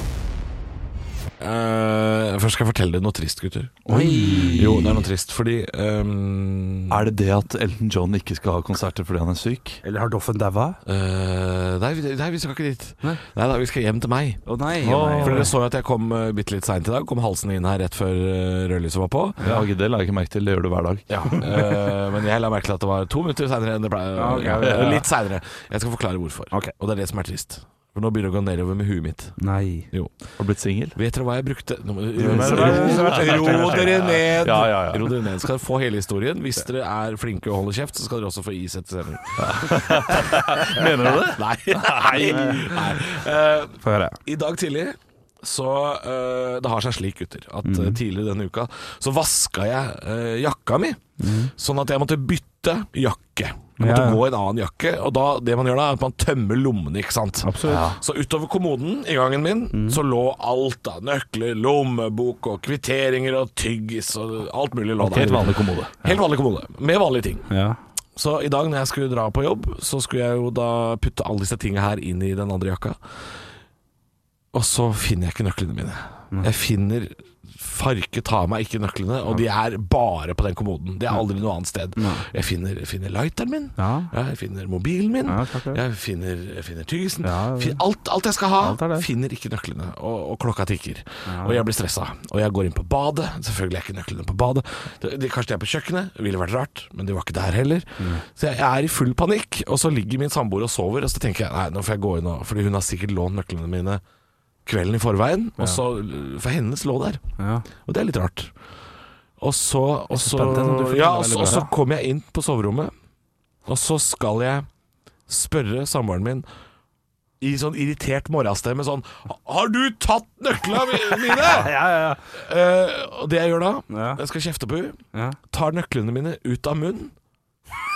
Eh, først skal jeg fortelle deg noe trist, gutter. Jo, det er noe trist, fordi ehm, Er det det at Elton John ikke skal ha konserter fordi han er syk? Eller har Doffen daua? eh, nei, vi- nei, vi skal ikke dit. Nei, da, vi skal hjem til meg. Å nei. Åh. For dere så jo at jeg kom uh, bitte litt seint i dag. Kom halsende inn her rett før uh, rødlyset var på. Ja, det la jeg ikke merke til. Det gjør du hver dag. Ja, eh, men jeg la merke til at det var to minutter seinere enn det pleier. Ja, ok, ja, ja. Litt seinere. Jeg skal forklare hvorfor. Ok. Og det er det som er trist. For nå begynner det å gå nedover med huet mitt. Nei. Jo. Har du blitt singel? Vet dere hva jeg brukte Nå må- men- Ro ro dere ned! Ja, ja, ja. Ro dere ned. Skal dere få hele historien. Hvis dere er flinke og holder kjeft, så skal dere også få is etter sending. Mener du det? Nei. Nei. Eh, Få høre. I dag tidlig så øh, Det har seg slik, gutter, at øh, tidligere denne uka så vaska jeg øh, jakka mi. Sånn at jeg måtte bytte jakke. Jeg måtte Ja, ja. gå i en annen jakke. Og da, det man gjør da, er at man tømmer lommene, ikke sant. Absolutt. Så utover kommoden i gangen min så lå alt da. Nøkler, lommebok og kvitteringer og tyggis og alt mulig lå der. Helt vanlig kommode. Helt vanlig kommode. Med vanlige ting. Ja. Så i dag når jeg skulle dra på jobb, så skulle jeg jo da putte alle disse tinga her inn i den andre jakka. Og så finner jeg ikke nøklene mine. Mm. Jeg finner Farke tar meg ikke nøklene, og de er bare på den kommoden. Det er aldri noe annet sted. Jeg finner, jeg finner lighteren min, Mm. Ja. Ja, jeg finner mobilen min, Ja, takk, ja. jeg finner, jeg finner tyggisen. Ja, ja. Fin- Alt, alt jeg skal ha, Alt er der. finner ikke nøklene, og, og klokka tikker. Og jeg blir stressa. Og jeg går inn på badet. Selvfølgelig er ikke nøklene på badet. De, de, kanskje de er på kjøkkenet, ville vært rart, men de var ikke der heller. Mm. Så jeg, jeg er i full panikk, og så ligger min samboer og sover, og så tenker jeg nei, nå får jeg gå inn og Fordi hun har sikkert lånt nøklene mine kvelden i forveien, og så For hennes lå der. Ja. Og det er litt rart. Og så, og så, spent, jeg tror du forteller ja, og veldig så, bra. og så kom jeg inn på soverommet, og så skal jeg spørre samboeren min i sånn irritert morgenstemme sånn 'Har du tatt nøkla mi- mine?' Ja, ja, Eh, og det jeg gjør da, Ja. jeg skal kjefte på henne, ja. tar nøklene mine ut av munnen.